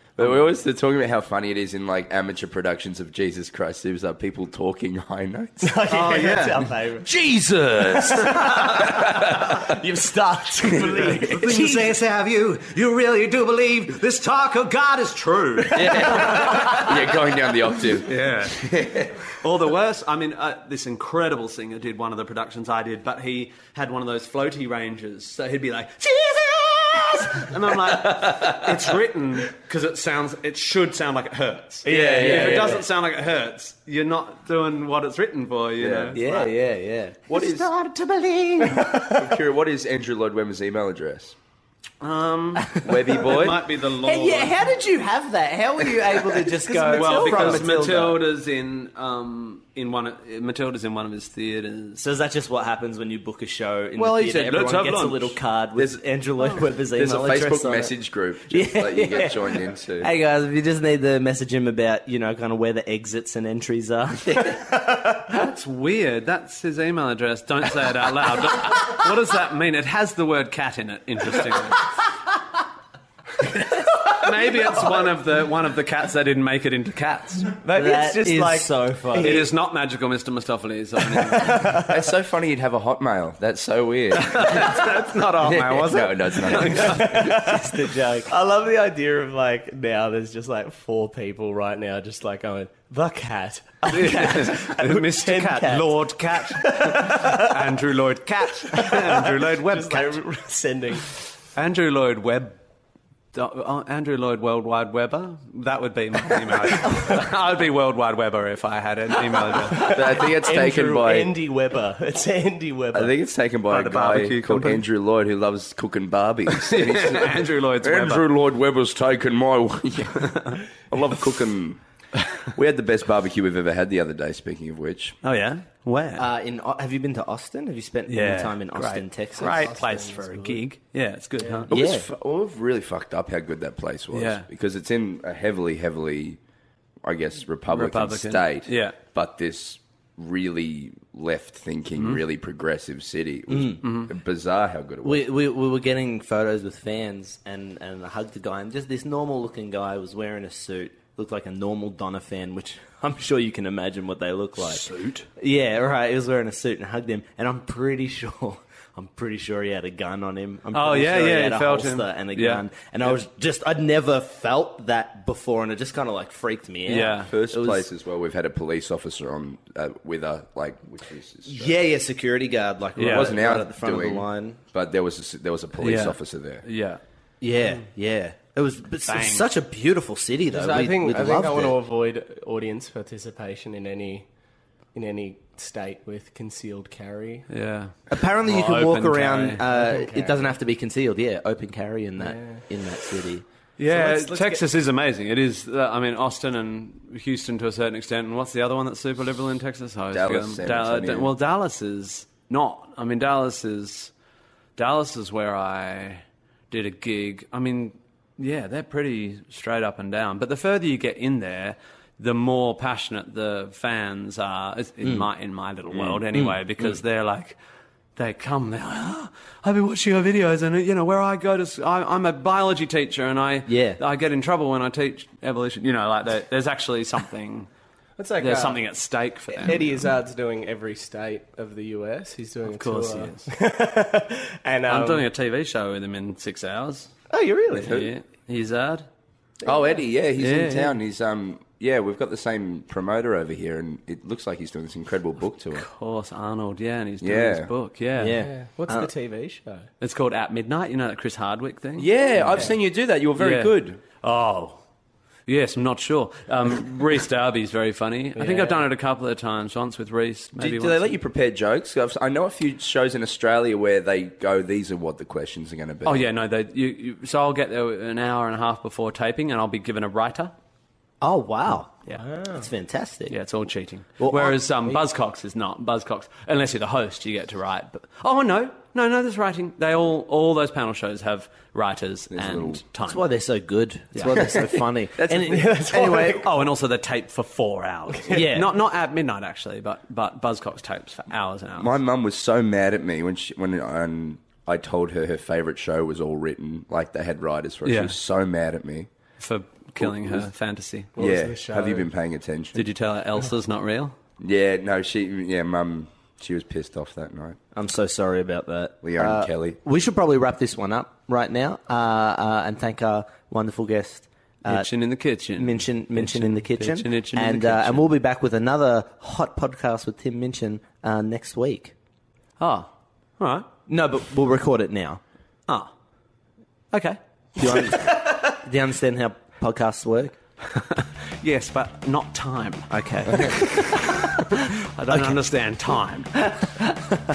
But we're always talking about how funny it is in like amateur productions of Jesus Christ Superstar, people talking high notes. Oh yeah, that's our favorite. Jesus! You've started to believe. The things they say of you, you really do believe this talk of God is true. yeah, going down the octave. Yeah. or the worst, I mean, uh, this incredible singer did one of the productions I did, but he had one of those floaty ranges. So he'd be like, Jesus! And I'm like, it's written because it sounds, it should sound like it hurts. Yeah, yeah, If it yeah. doesn't sound like it hurts, you're not doing what it's written for, you Yeah. know? It's Yeah, like- yeah, yeah. What is, It's hard to believe. I'm curious, what is Andrew Lloyd Webber's email address? Um, Webby boy. it might be the law. Hey, yeah, how did you have that? How were you able to just go well, from because Matilda? Matilda's in um, in one of, Matilda's in one of his theaters. So is that just what happens when you book a show in Well, the he theater? said, Everyone "Let's have gets lunch." a little card with There's- Angela Weber's email There's a address Facebook on it. message group just that you get joined into. Hey guys, if you just need to message him about, you know, kind of where the exits and entries are. That's weird. That's his email address. Don't say it out loud. what does that mean? It has the word cat in it. Interestingly. Maybe it's one of the one of the cats that didn't make it into cats. Maybe That it's just is like so funny. It is not magical, Mr. Mistopheles. I mean, That's so funny. You'd have a hotmail. That's so weird. It's not our mail, was no, it? no, it's not. the joke. I love the idea of like now there's just like four people right now just like going the cat. Mr. Ten Cat, cats. Lord Cat, Andrew Lloyd Cat, Andrew Lloyd Webb Just Cat, like sending. Andrew Lloyd Webb. uh, Andrew Lloyd Worldwide Webber. That would be my email. address. I would be Worldwide Webber if I had an email address. I think it's taken Andrew by. Andy Weber. It's Andy Weber. I think it's taken by, By a the guy barbecue called company. Andrew Lloyd who loves cooking barbies. Andrew Lloyd's Andrew Webber. Lloyd Webber's taken my. I love cooking. We had the best barbecue we've ever had the other day. Speaking of which, Oh yeah, where? Uh, in Au- have you been to Austin? Have you spent yeah, any time in Austin, great, Texas? Great Austin place is for a good. gig. Yeah, it's good. Huh? It was Yeah. fu- well, we've really fucked up how good that place was Yeah. because it's in a heavily, heavily, I guess, Republican, Republican. state. Yeah. but this really left-thinking, really progressive city. It was bizarre how good it was. We, we we were getting photos with fans and and I hugged the guy and just this normal looking guy was wearing a suit looked like a normal Donna fan which I'm sure you can imagine what they look like Suit. yeah right he was wearing a suit and hugged him and I'm pretty sure I'm pretty sure he had a gun on him I'm Oh, pretty yeah, sure yeah, he it had a felt holster him. and a Yeah. gun and I was just I'd never felt that before and it just kind of like freaked me out Yeah. First It was- place as well. We've had a police officer on uh, with a like, which is yeah yeah security guard like Yeah. right, It wasn't right out at the front doing, of the line but there was a, there was a police Yeah. officer there. Yeah. Yeah, yeah. It was but s- Bang. such a beautiful city, though. I We- think we I think loved I want it. to avoid audience participation in any in any state with concealed carry. Yeah. Apparently, you Or can walk open around. carry. Uh, carry. it doesn't have to be concealed. Yeah, open carry in that in that city. Yeah, let's- let's Texas is amazing. It is. Uh, I mean, Austin and Houston to a certain extent. And what's the other one that's super liberal in Texas? I always Dallas, forget them. San Dal- Antonio. Da- well, Dallas is not. I mean, Dallas is. Dallas is where I did a gig. I mean, yeah, they're pretty straight up and down. But the further you get in there, the more passionate the fans are. It's Mm. in my in my little world anyway, because they're like. They come. They're like, "Oh, I've been watching your videos, and you know where I go to. s- I, am a biology teacher, and I Yeah. I get in trouble when I teach evolution. You know, like there, there's actually something. It's like There's uh, something at stake for them. Eddie Izzard's doing every state of the US. He's doing of course, a he tour. is. And um, I'm doing a TV show with him in six hours. Oh, you really? Yeah, he's hard. Oh, Eddie, yeah, he's Yeah, in yeah. town. He's um, yeah, we've got the same promoter over here, and it looks like he's doing this incredible book tour. Of course, Arnold. Yeah, and he's doing Yeah. his book. Yeah. Yeah, Yeah. What's Uh, the TV show? it's called At Midnight. You know that Chris Hardwick thing. Yeah, I've seen you do that. You were very Yeah. good. Oh. Yes, I'm not sure. Um, Reese Darby's very funny. I think I've done it a couple of times. Once with Reese, Do, maybe. do once they let you prepare jokes? I've, I know a few shows in Australia where they go, "These are what the questions are going to be." Oh yeah, no. They, you, you, so I'll get there an hour and a half before taping, and I'll be given a writer. Oh wow, Yeah, that's fantastic. yeah. It's all cheating. Well, Whereas um, Buzzcocks is not Buzzcocks, unless you're the host, you get to write. But oh no, no, no. There's writing. They all all those panel shows have writers and little- time. That's why they're so good. That's why they're so funny. And it- anyway, oh, and also they tape for four hours. Yeah. not not at midnight actually, but but Buzzcocks tapes for hours and hours. My mum was so mad at me when she when um, I told her her favorite show was all written, like they had writers for it. She Yeah. was so mad at me. for killing her fantasy. was yeah, the show? have you been paying attention? Did you tell her Elsa's not real? yeah, no, she, yeah, mum, she was pissed off that night. I'm so sorry about that. Uh, Leon Kelly. We should probably wrap this one up right now uh, uh, and thank our wonderful guest. Uh, Kitchen in the kitchen. Minchin, Minchin in the kitchen, Minchin, Minchin in and the Uh, kitchen. and we'll be back with another hot podcast with Tim Minchin uh, next week. Oh, all right. No, but we'll record it now. Ah, okay. Do you, un- do you understand how podcasts work? Yes, but not time. Okay. I don't understand time.